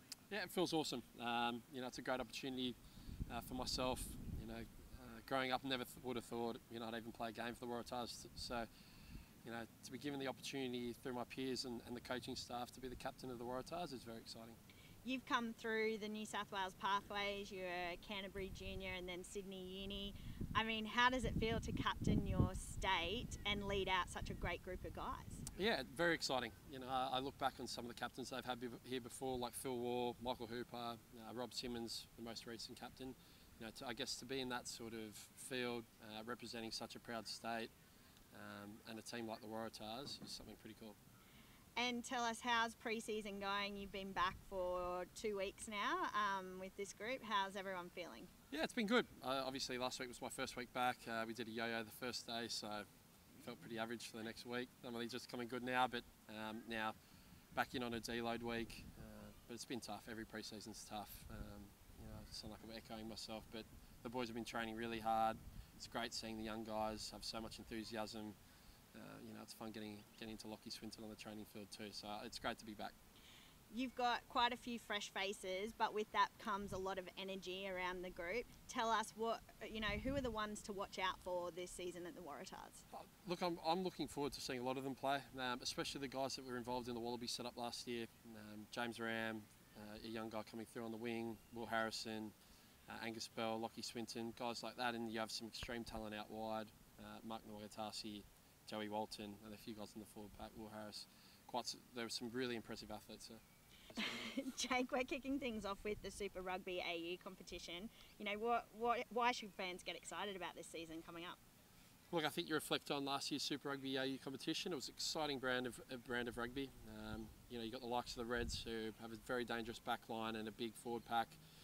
Yeah, it feels awesome. Um, you know, it's a great opportunity uh, for myself. You know, uh, growing up, never would have thought you know I'd even play a game for the Waratahs. So, you know, to be given the opportunity through my peers and, and the coaching staff to be the captain of the Waratahs is very exciting. You've come through the New South Wales pathways. You're Canterbury Junior and then Sydney Uni. I mean, how does it feel to captain your state and lead out such a great group of guys? Yeah, very exciting. You know, I, I look back on some of the captains they've had here before, like Phil Waugh, Michael Hooper, uh, Rob Simmons, the most recent captain. You know, to, I guess to be in that sort of field, uh, representing such a proud state, um, and a team like the Waratahs is something pretty cool. And tell us, how's pre-season going? You've been back for two weeks now um, with this group. How's everyone feeling? Yeah, it's been good. Uh, obviously, last week was my first week back. Uh, we did a yo-yo the first day, so felt pretty average for the next week. I'm really just coming good now, but um, now back in on a deload week. Uh, but it's been tough. Every pre-season's tough. Um, you know, I sound like I'm echoing myself, but the boys have been training really hard. It's great seeing the young guys have so much enthusiasm. Uh, you know, it's fun getting getting into Lachie Swinton on the training field too. So it's great to be back. You've got quite a few fresh faces, but with that comes a lot of energy around the group. Tell us what you know. Who are the ones to watch out for this season at the Waratahs? Uh, Look, I'm, I'm looking forward to seeing a lot of them play, um, especially the guys that were involved in the Wallaby setup last year. Um, James Ramm, uh, a young guy coming through on the wing, Will Harrison, uh, Angus Bell, Lachie Swinton, guys like that. And you have some extreme talent out wide, uh, Mark Nawaqanitawase, Joey Walton, and a few guys in the forward pack, Will Harris. Quite, there were some really impressive athletes there. Jake, we're kicking things off with the Super Rugby AU competition. You know, what, what, why should fans get excited about this season coming up? Look, I think you reflect on last year's Super Rugby AU competition. It was an exciting brand of a brand of rugby. Um, you know, you got the likes of the Reds who have a very dangerous back line and a big forward pack.